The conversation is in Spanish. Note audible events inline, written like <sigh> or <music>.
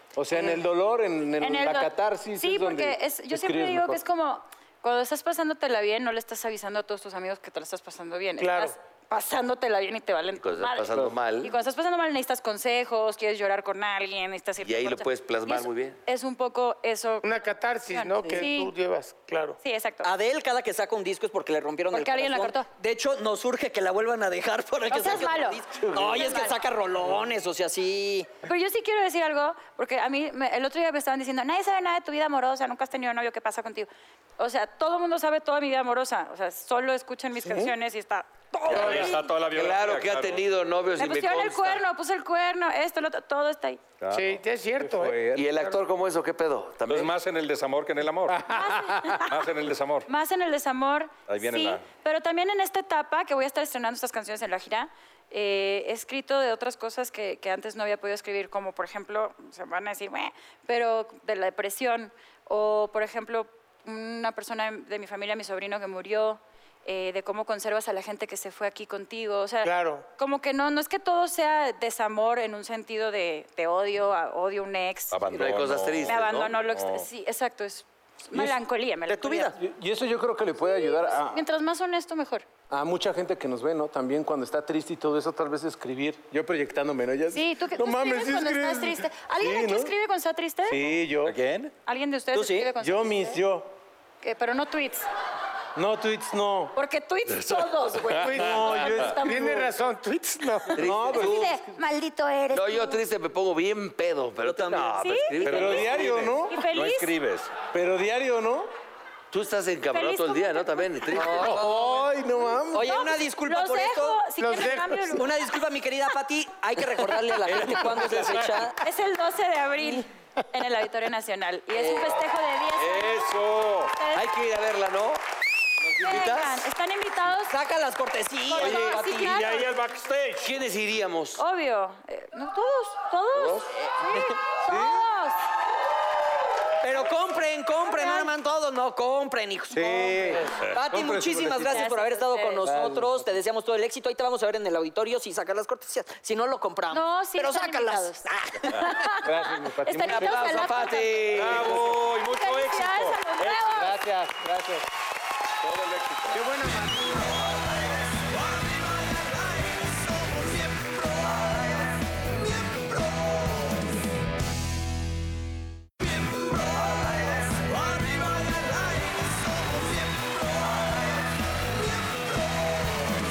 O sea, en el dolor, en, en Eh, En el la do- catarsis. Sí, es donde porque es- yo siempre escribes digo mejor. que es como cuando estás pasándotela bien, no le estás avisando a todos tus amigos que te la estás pasando bien. Claro. Estás pasándotela bien y te valen Cuando estás madre. pasando mal. Y cuando estás pasando mal necesitas consejos, quieres llorar con alguien, necesitas ir Y ahí lo puedes plasmar muy bien. Es un poco eso. Una catarsis, ¿no? Sí. Que tú llevas, claro. Sí, exacto. Ah. Adele, cada que saca un disco es porque le rompieron Porque el alguien la corazón. cortó. De hecho, nos surge que la vuelvan a dejar por el No que seas saque otro malo. disco. No, y es que saca rolones, o sea, sí. Pero yo sí quiero decir algo, porque a mí me- el otro día me estaban diciendo, nadie sabe nada de tu vida amorosa, nunca has tenido novio, ¿qué pasa contigo? O sea, todo el mundo sabe toda mi vida amorosa. O sea, solo escuchan mis canciones y está todo. Ahí está toda la biografía, Claro que ha tenido novios Me Pues, y me pusieron el consta. cuerno, puse el cuerno, esto, lo otro, todo está ahí. Sí, es cierto. ¿eh? Fue- ¿Y el actor cómo es o qué pedo? Es También. más en el desamor que en el amor. más en el desamor. <laughs> Más en el desamor, Ahí viene sí, la- pero también en esta etapa que voy a estar estrenando estas canciones en la gira, eh, he escrito de otras cosas que, que antes no había podido escribir, como por ejemplo, se van a decir, "Meh", pero de la depresión, o por ejemplo, una persona de, de mi familia, mi sobrino que murió, eh, de cómo conservas a la gente que se fue aquí contigo, o sea, Claro. como que no, no es que todo sea desamor en un sentido de te odio, a- odio a un ex, Abandono. No hay cosas me tristes, ¿no? abandonó, lo ex- No. sí, exacto, es melancolía, De tu melancolía. vida. Y y eso yo creo que le puede ayudar a, Mientras más honesto, mejor. a mucha gente que nos ve, ¿no? También cuando está triste y todo eso, tal vez escribir. Yo proyectándome, ¿no? Ya- Sí, tú que no tú mames, sí escribes cuando escribes. estás triste. ¿Alguien Sí, aquí ¿no? escribe cuando está triste? Sí, yo. ¿Quién? ¿Alguien de ustedes Tú sí. escribe cuando Yo, está mis, triste? yo. Que- pero no tweets. No, tweets no. Porque tweets todos, güey. Tweets, No, yo escribo. Tiene razón, tweets no. No, pero, Así de, maldito eres. No, yo tú". triste me pongo bien pedo, pero tú no, pues, pero ¿Sí? escribe- pero diario, ¿no? Y No feliz. escribes. Pero diario, ¿no? Tú estás en cabrón Feliz todo el día, como- ¿no? También triste. Ay, no mames. Oye, una disculpa pues, los por dejo, esto. Si Los quieren, dejo. cambio el- Una disculpa, mi querida Pati. Hay que recordarle a la gente cuándo <laughs> es la fecha. Es el 12 de abril en el Auditorio Nacional. Y es un festejo de 10 ¿eh, años. Eso. Hay que ir a verla, ¿no? Vengan, Están invitados. Saca las cortesías. Oye, Pati. sí, Y claro. de ahí al backstage. ¿Quiénes iríamos? Obvio. Eh, no, todos, todos. Sí, todos. Pero compren, compren, arman todo. No, compren, hijos. compren. Pati, Compren sus muchísimas boletitos. gracias por haber estado con Gracias nosotros. Te deseamos todo el éxito. Ahí te vamos a ver en el auditorio si sacas las cortesías. Si no, lo compramos. No, sí, Pero están sácalas. Ah, invitados. Gracias, mi Pati. Están Muchas invitados Este, a la ¡Aplauso, Pati! Bravo y mucho Felicidades éxito. a los nuevos. Gracias, gracias.